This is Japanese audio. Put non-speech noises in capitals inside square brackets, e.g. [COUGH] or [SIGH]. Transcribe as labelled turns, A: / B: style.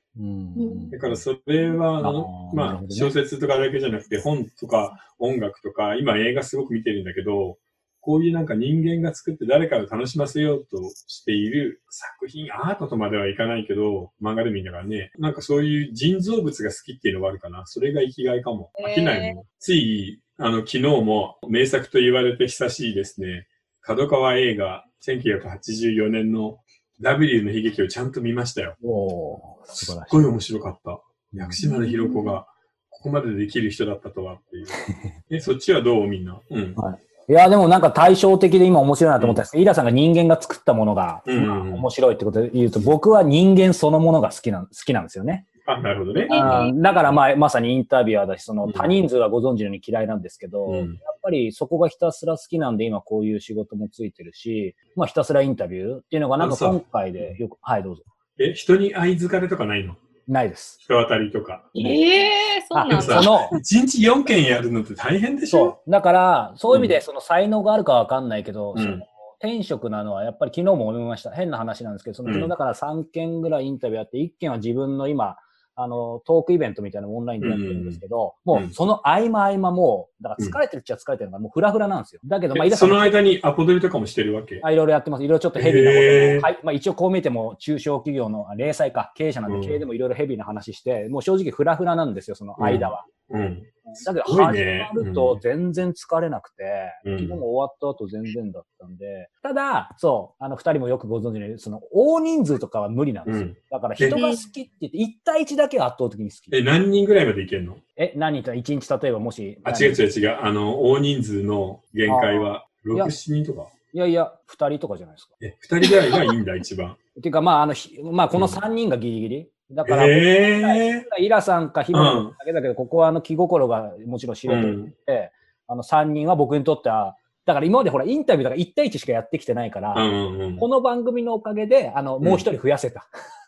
A: うん
B: だからそれは、あの
A: あーなる
B: ま
A: ほど
B: あ、
A: ね
B: 小説とかだけじゃなくて、本とか音楽とか、今映画すごく見てるんだけど、こういうなんか人間が作って誰かを楽しませようとしている作品、アートとまではいかないけど、漫画でもいいんだからね、なんかそういう人造物が好きっていうのはあるかな。それが生きがいかも。飽きないもん。つい、あの、昨日も名作と言われて久しいですね、角川映画、1984年の W の悲劇をちゃんと見ましたよ。
A: おー素
B: す
A: 晴
B: っ
A: らしい。
B: ごい面白かった。薬師丸ひろ子がここまでできる人だったとは
A: [LAUGHS]
B: っていう。え、そっちはどうみんな。うん。
A: いや、でもなんか対照的で今面白いなと思ったんですけど、イラさんが人間が作ったものが
B: うん
A: まあ面白いってことで言うと、僕は人間そのものが好きなん好きなんですよね。
B: あ、なるほどね。
A: あーだから、まあ、まさにインタビュアーだし、その
B: うん
A: 他人数はご存知のように嫌いなんですけど、
B: うん
A: やっぱりそこがひたすら好きなんで、今こういう仕事もついてるし、まあ、ひたすらインタビューっていうのが、なんか
B: あそう
A: 今回でよく、はい、どうぞ。
B: え、人に愛疲れとかないの
A: ないです。
B: 人当たりとか。
C: ええー、そう
A: あ
C: な、ん
B: で
C: だ。
B: も
A: その、
B: 一日4件やるのって大変でしょ
A: そう。だから、そういう意味
B: う
A: で、その才能があるかわかんないけど、
B: うん
A: その転職なのは、やっぱり昨日も思いました。変な話なんですけど、その
B: うん
A: 昨日だから3件ぐらいインタビューあって、1件は自分の今、あの、トークイベントみたいなのをオンラインでやってるんですけど、
B: うんうん
A: もうその合間合間もう、だから疲れてるっちゃ疲れてるのがもうフラフラなんですよ。だけど、まあ、
B: え
A: 井田さ
B: そ
A: ん
B: の間にアポ取りとかもしてるわけ。
A: あいろいろやってます。いろいろちょっとヘビーなことも、
B: へー
A: はい。まあ一応こう見ても中小企業の、あ零細か、経営者なん
B: うん
A: で経営でもいろいろヘビーな話して、もう正直フラフラなんですよ、その間は。
B: うん。
A: だけど、
B: す
A: 始
B: ご
A: ま
B: いね
A: ると全然疲れなくて、
B: うん
A: 昨日も終わった後全然だったんで、ただ、そう、あの、二人もよくご存知のように、その、大人数とかは無理なんで
B: う
A: すよ。
B: ん。
A: だから、人が好きって言って、一対一だけは圧倒的に好き。
B: え、何人ぐらいまでいけるの
A: え、何人か、一日例えばもし、
B: あ、
A: 何
B: 違う違う違う。あの、大人数の限界は6、
A: いや
B: 7人とか。
A: いやいや、二人とかじゃないですか。
B: え、2人ぐらいがいいんだ、一番。
A: っていうか、まあ、あの、ひまあ、この三人がギリギリ。 [LAUGHS] だから、
B: え
A: イラさんかヒロさんだけだけど、ここはあの気心がもちろん知
B: ー。
A: れ
B: う
A: てる
B: ん。
A: であの3人は僕にとっては、だから今までほら、インタビューとか1対1しかやってきてないから、
B: うんうんうん
A: こ。の番組のおかげで、あの、もう一人増やせた。